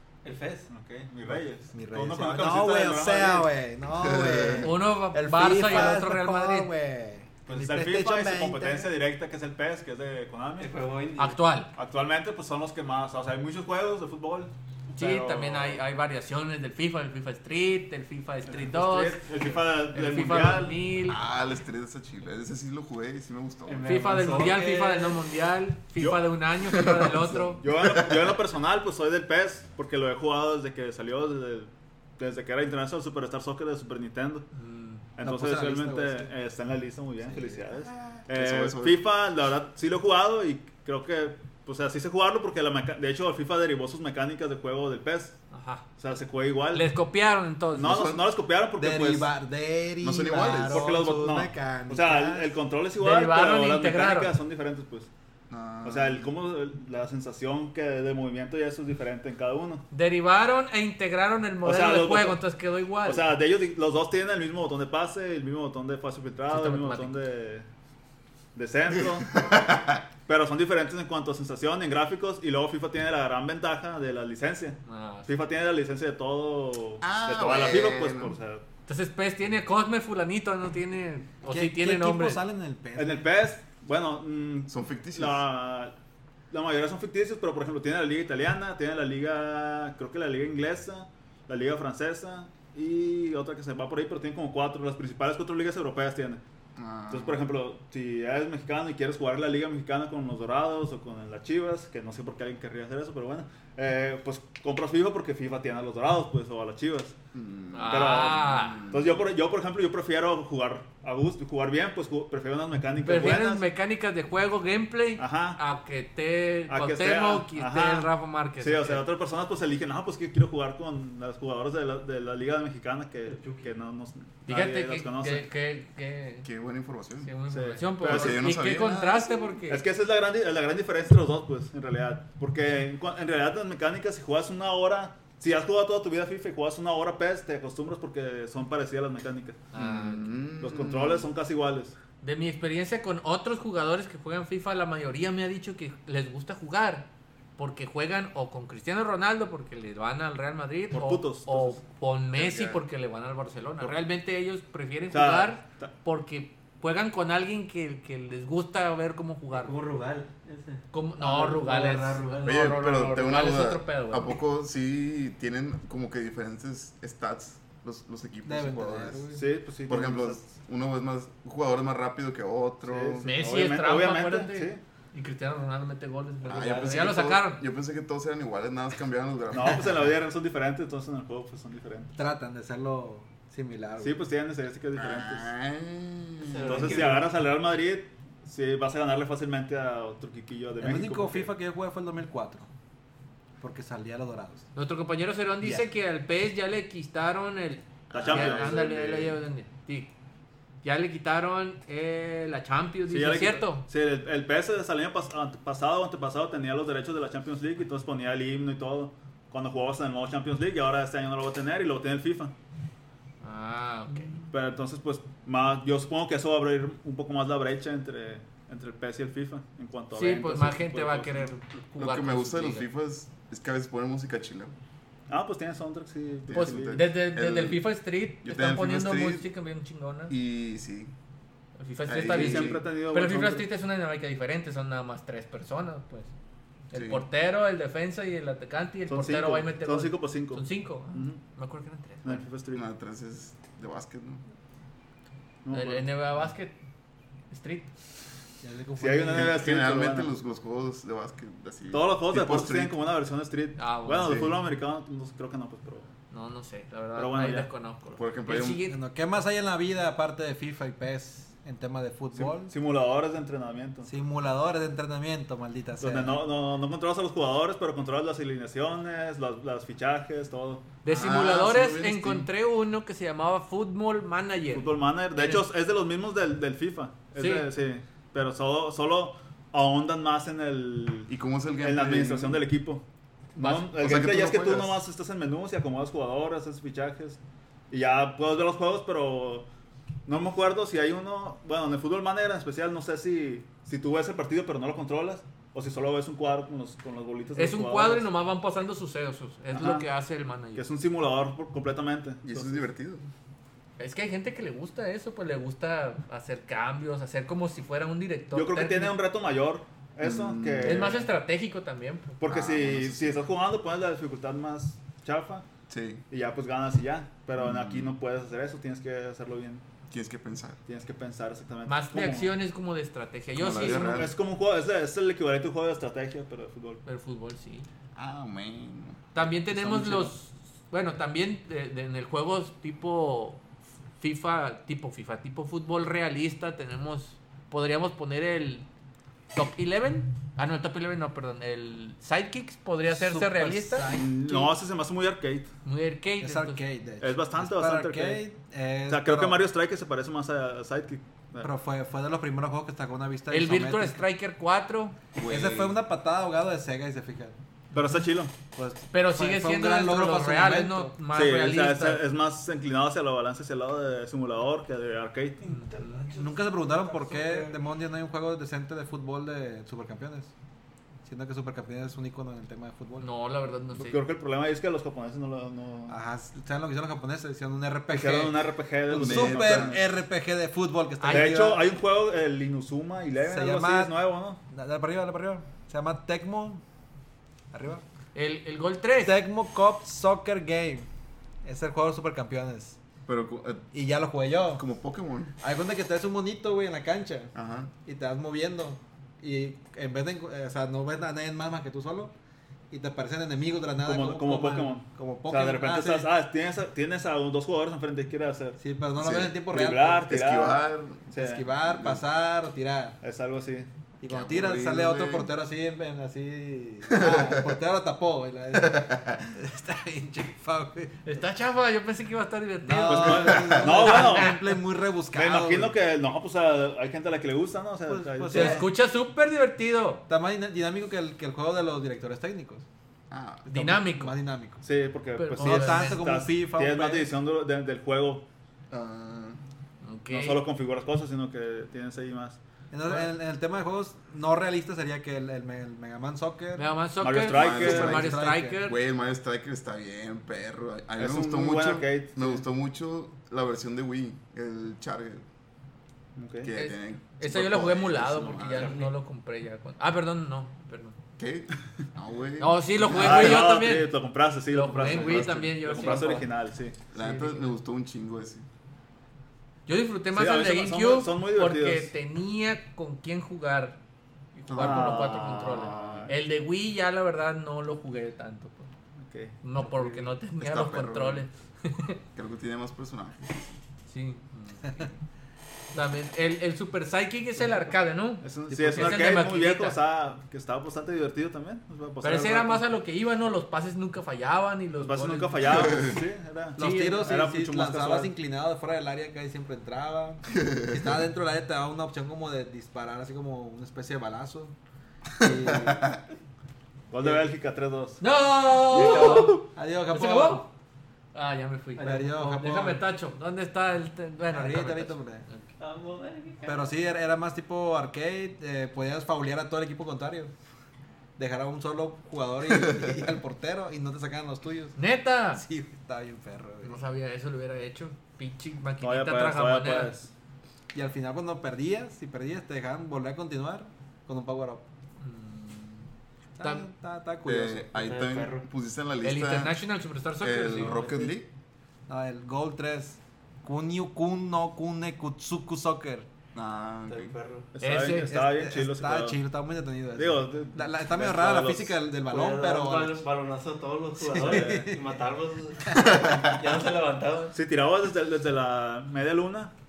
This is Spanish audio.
El FES. Ok, mis reyes. Mis Tú reyes. no Ah, conoces No, el güey, o Real sea, Madrid. güey. No, güey. Uno El Barça y FIFA el es otro Real mejor, Madrid. güey. Pues Mi está el PlayStation FIFA y su 20. competencia directa, que es el PES, que es de Konami. El E juego indie. Actual. Actualmente, pues son los que más. O sea, hay muchos juegos de fútbol. Sí, pero- también hay, hay variaciones del FIFA, el FIFA Street, el FIFA el Street FIFA 2, Street, El FIFA del, el del FIFA Mundial. 2000, Ah, el Street de Chile. Ese sí lo jugué y sí me gustó. El FIFA del Soccer. Mundial, FIFA del no Mundial, FIFA de un año, FIFA del otro. Yo en, lo, yo en lo personal, pues soy del PES, porque lo he jugado desde que salió, desde, desde que era International Superstar Soccer de Super Nintendo. Mm, Entonces, puse en la lista, realmente güey, Ah. eh, está en la lista, muy bien, felicidades. Eso, Eh, eso, eso. FIFA, la verdad, sí lo he jugado y creo que, pues así sé jugarlo porque, la meca- de hecho, FIFA derivó sus mecánicas de juego del PES. Ajá. O sea, se juega igual. Les copiaron entonces. no, no, no las copiaron porque, pues. Derivar, no derivar. son iguales. Porque los bot- no. O sea, el, el control es igual, Derivaron pero e las integraron. mecánicas son diferentes, pues. Ah. O sea, el, cómo, el- la sensación que de movimiento ya eso es diferente en cada uno. Derivaron e integraron el modelo sea, de los juego, botó- entonces quedó igual. O sea, de ellos, los dos tienen el mismo botón de pase, el mismo botón de pase filtrado, Sistema el mismo automático. botón de, de centro. pero son diferentes en cuanto a sensación, en gráficos. Y luego FIFA tiene la gran ventaja de la licencia. Ah, FIFA tiene la licencia de todo. Ah, de toda la bueno. FIFA, pues. por- o sea, entonces PES tiene a Cosme Fulanito, no tiene... O ¿Qué, sí tiene ¿qué nombre. equipo sale en el PES? en el PES, bueno. mm, Son ficticios. la, la mayoría son ficticios, pero por ejemplo, tiene la liga italiana, tiene la liga. Creo que la liga inglesa, la liga francesa. Y otra que se va por ahí, pero tiene como cuatro. Las principales cuatro ligas europeas tiene. Ah. Entonces, por ejemplo, si eres mexicano y quieres jugar la Liga Mexicana con los Dorados o con las Chivas, que no sé por qué alguien querría hacer eso, pero bueno, eh, pues compras FIFA porque FIFA tiene a los Dorados, pues, o a las Chivas. Mm. Ah, Entonces, yo por, yo, por ejemplo, yo prefiero jugar a gusto, jugar bien, pues ju- prefiero unas mecánicas prefieres buenas. mecánicas de juego, gameplay, Ajá. a que te A con que Temo, sea, que esté ajá. el Rafa Márquez. Sí, o sea, otras personas pues eligen, no, pues que quiero jugar con los jugadores de la, de la Liga Mexicana que, que no nos. nadie Fíjate los que, conoce. que, que, que- Qué buena información. que buena Sí. información, Pero pero- si yo no y sabía. qué contraste porque... Es que esa es la gran, la gran diferencia entre los dos, pues, en realidad. Porque en, cua- en realidad las mecánicas, si juegas una hora, si has jugado toda tu vida FIFA y juegas una hora PES, te acostumbras porque son parecidas las mecánicas. Ah, Mm. Los controles son casi iguales. De mi experiencia con otros jugadores que juegan FIFA, la mayoría me ha dicho que les gusta jugar porque juegan o con Cristiano Ronaldo porque le van al Real Madrid Por o, putos, o entonces. con Messi Ya. porque le van al Barcelona. Por- Realmente ellos prefieren O sea, jugar ta- porque juegan con alguien que, que les gusta ver cómo jugar. Como Rugal. Ese. Como- no, Ah, Rugal ah, es- Rugal. no, Oye, no, pero no, tengo una Rugal es duda. otro pedo, güey. ¿A poco sí tienen como que diferentes stats los, los equipos y Deben jugadores? tener, güey. Sí, pues sí. Por tiene ejemplo, esas- uno es más, un jugador es más rápido que otro. Sí, sí. Messi es Obviamente- trampa, obviamente, acuérdate. sí. Y Cristiano Ronaldo mete goles. pero Ah, yo ya, pensé pues, ya que lo todos- sacaron. yo pensé que todos eran iguales, nada más cambiaban los No, gráficos. pues en la vida real son diferentes, entonces en el juego pues son diferentes. Tratan de hacerlo similar. Sí, güey. pues tienen estadísticas diferentes. Ah. Entonces, si agarras al Real Madrid, sí, vas a ganarle fácilmente a otro quiquillo de el México. único porque- FIFA que yo jugué fue el 2004. Porque salía los dorados. Nuestro compañero Cerón dice Ya. que al PES ya le quitaron el. La Champions. ya, ándale, ahí la llevo, Dani. Sí. Ya le quitaron eh, la Champions, Sí, dice, ya le ¿cierto? quitó- Sí, el, el PS del año pas- ante- pasado o antepasado tenía los derechos de la Champions League y entonces ponía el himno y todo. Cuando jugabas en el nuevo Champions League y ahora este año no lo va a tener y lo tiene el FIFA. Ah, Mm. ok. Pero entonces, pues, más, yo supongo que eso va a abrir un poco más la brecha entre, entre el PS y el FIFA en cuanto a Sí, ventas pues y más ese tipo gente de va a cosas. querer jugar. Lo que con me sus gusta de los ligas. FIFA es, es que a veces ponen música chila. güey. Ah, pues tiene soundtrack, sí. tiene Pues sí. Entonces, desde, desde el, el- FIFA Street yo tenía el están FIFA poniendo Street música bien chingona. Y sí. el FIFA Street ahí está Sí, bien. sí. siempre ha tenido Pero el FIFA buen soundtrack. Street es una dinámica diferente, son nada más tres personas, pues. El Sí. portero, el defensa y el atacante, y el Son portero cinco, va y mete son gol. cinco por cinco. Son cinco. ah. Ujú. Me acuerdo que eran tres. No, el FIFA Street. La atrás es de básquet, ¿no? No, Ah, el pues, NBA Basket Street. Ya se confundí. Si hay una NBA Street, Generalmente pero bueno. los, los juegos de básquet así. Todos los juegos de tipo deportes tienen street. como una versión Street. Ah, bueno, bueno, de sí. fútbol americano no, creo que no, pues, pero... No, no sé, la verdad, Pero bueno, ahí ya. Ah, desconozco. Por ejemplo, El hay un- siguiente- Bueno, ¿Qué más hay en la vida aparte de FIFA y PES en tema de fútbol? Simuladores de entrenamiento. Simuladores de entrenamiento, maldita sea. Donde no, no, no controlas a los jugadores, pero controlas las alineaciones, las, las fichajes, todo. de Ah, simuladores sí lo vi en encontré uno que se llamaba Football Manager. Football Manager. De En hecho, es de los mismos del, del FIFA. Es Sí. de- sí. Pero solo, solo ahondan más en el... ¿Y cómo es el En la administración del equipo. No, Vas- el o sea, que gameplay tú ya no es que tú juegas. nomás estás en menús y acomodas jugadores, haces fichajes. Y ya puedes ver los juegos, pero No me acuerdo si hay uno, bueno, en el fútbol manager en especial, no sé si, si tú ves el partido pero no lo controlas o si solo ves un cuadro con los, con los bolitas. de Es los un cuadro jugadores, y nomás van pasando sucesos. Es Ajá. lo que hace el Que manager. es un simulador por- completamente. Y eso es Entonces, divertido. Es que hay gente que le gusta eso, pues le gusta hacer cambios, hacer como si fuera un director. yo creo que técnico. tiene un reto mayor eso Mm. que... Es más estratégico también. pues. Porque Ah, si, bueno, eso si estás jugando pones la dificultad más chafa Sí, y ya pues ganas y ya. Pero en Mm. aquí no puedes hacer eso, tienes que hacerlo bien. tienes que pensar. Tienes que pensar exactamente. Más de cómo- acciones como de estrategia. Yo Como la sí, vida sí, real. Es como un juego, es, es el equivalente a un juego de estrategia, pero de fútbol. el fútbol sí. Ah, man. También Está tenemos muy los. Bueno, también de- de- en el juego tipo FIFA, tipo FIFA, tipo fútbol realista, tenemos. Podríamos poner el Top 11. Ah, no, el Top 11, no, perdón. El Sidekicks podría hacerse Super realista. Psychic. No, ese se me hace muy arcade. Muy arcade. Es entonces- arcade, de hecho. Es bastante, para bastante arcade. es- O sea, creo pero- que Mario Strike se parece más a, a Sidekick. Pero fue, fue de los primeros juegos que sacó una vista el Virtual isométrica. Striker 4. Ese fue una patada de ahogado de Sega y se fijan. Pero está chilo. Pues, Pero fue- sigue fue un siendo gran dentro de logro los para su reales, ¿no? momento. Más sí, o sea, realista. es, es más inclinado hacia lo balance, hacia el lado de simulador que de arcade. Mm, Nunca se preguntaron por qué demonios no hay un juego decente de fútbol de supercampeones. Siendo que supercampeones es un icono en el tema de fútbol. No, la verdad no sé. Creo que el problema ahí es que los japoneses no lo. No... Ajá, ¿saben lo que hicieron los japoneses? Hicieron un RPG. Hicieron un RPG de un los super Nintendo. RPG de fútbol que está De ahí hecho, arriba. hay un juego, el Inuzuma Eleven, Se algo llama- así, es nuevo, ¿no? Dale para arriba, dale para arriba. Se llama Tecmo. Arriba. El, el Gol 3. Tecmo Cup Soccer Game. Es el juego de supercampeones. Pero co- eh, Y ya lo jugué yo. como Pokémon. Hay cuenta que traes un monito, güey, en la cancha. Ajá. Y te vas moviendo. Y en vez de. eh, O sea, no ves a nadie más más que tú solo. Y te aparecen enemigos de la nada. Como- como Pokémon. Como O Pokémon. sea, de repente Ah, sí. estás, ah, tienes, a- tienes a dos jugadores enfrente que quieres hacer. Sí, pero no lo Sí. ves en tiempo real. Driblar, tirar. Esquivar. Sí, pues. Esquivar, pasar o tirar. Es algo así. Y cuando Qué tiras, aburrido, sale otro güey. portero así, en- en- así. Ah, el portero lo tapó, güey. la- Está bien chafa, güey. Está chafa, yo pensé que iba a estar divertido. No, Pues, no, bueno. Un gameplay muy rebuscado. Me imagino güey. que, no, pues a- hay gente a la que le gusta, ¿no? O sea, Pues- hay- pues, Se escucha súper divertido. Está más dina- dinámico que el, que el juego de los directores técnicos. Ah, Está Dinámico. Más dinámico. sí, porque Pero pues, no sí, es- tanto como un estás- FIFA, Tienes un más PES. división de- de- del juego. ah, Ok. No solo configuras cosas, sino que tienes ahí más. Entonces, en, en el tema de juegos no realistas sería que el, el, Me- el Mega Man Soccer. Mega Man Soccer, Mario Striker. Super Mario Mario Striker. Striker. ah, Güey, el Mario Striker está bien, perro. A mí Es me un gustó muy mucho. buen arcade, me sí. gustó mucho la versión de Wii, el Charger. Ok. Que Es- tiene Esa yo la jugué emulado superpoderes, porque no ya mames. no lo compré ya. cuando- Ah, perdón, no, perdón. ¿Qué? No, güey. No, sí, lo jugué en Ah, Wii no, yo sí, también. Lo compraste, sí, Lo lo compraste. jugué en Wii también, yo Lo sí. compraste original, sí. La neta me gustó un chingo ese. Yo disfruté más Sí, a el mí de son- son GameCube muy- son muy porque divertidos. tenía con quién jugar y jugar con los cuatro controles. Ah, El de Wii ya la verdad no lo jugué tanto. pues. ok. No, porque no tenía Está los perro, controles. Creo que tiene más personajes. Sí. También, el, el Super Psychic es el arcade, ¿no? Es un, Sí, sí, porque es es el un de arcade muy viejo, maquinita. o sea, que estaba bastante divertido también. Nos va a pasar Pero ese Pues el era rato. más a lo que iba, ¿no? Los pases nunca fallaban y los, Los bases goles- nunca fallaban, sí, era. Los Sí, tiros, era si, mucho más lanzabas casual. inclinado fuera del área, casi siempre entraba. Si estaba dentro del área, te daba una opción como de disparar, así como una especie de balazo. Y- Gol de Bélgica 3-2. ¡No! Adiós, ¿Ya se Japón. acabó? Ah, ya me fui. Adiós, Japón. Déjame tacho. ¿Dónde está el.? te- Bueno, Ahorita, déjame ahorita, tacho. hombre. Ok. Vamos, Bélgica. Pero sí, era, era más tipo arcade. eh, podías faulear a todo el equipo contrario. Dejar a un solo jugador y, y al portero y no te sacaban los tuyos. ¡Neta! Sí, güey, estaba bien perro. güey. No sabía eso, lo hubiera hecho. Pinche Todavía maquinita puedes, todavía tragamanera. puedes. Y al final, cuando perdías, si perdías, te dejaban volver a continuar con un power up. Mm. Está- Tam- Está está curioso. Eh, ahí Está de también perro. pusiste en la El lista International Superstar el, Soccer. sí. Rocket League. Ah, el Goal 3. Kunyu Kun no Kune Kutsuku Soccer. Ah, Está el ok. perro. Estaba, Ese- bien, estaba bien Este- chido. ese Estaba pedo. chido, estaba muy detenido. ese. Digo, de- La- la- está medio de- rara la los- física del, del Voy balón, a dar pero. un bal- balonazo a todos los jugadores y matarlos. ya no se levantaban. Si tirabas desde, desde la media luna,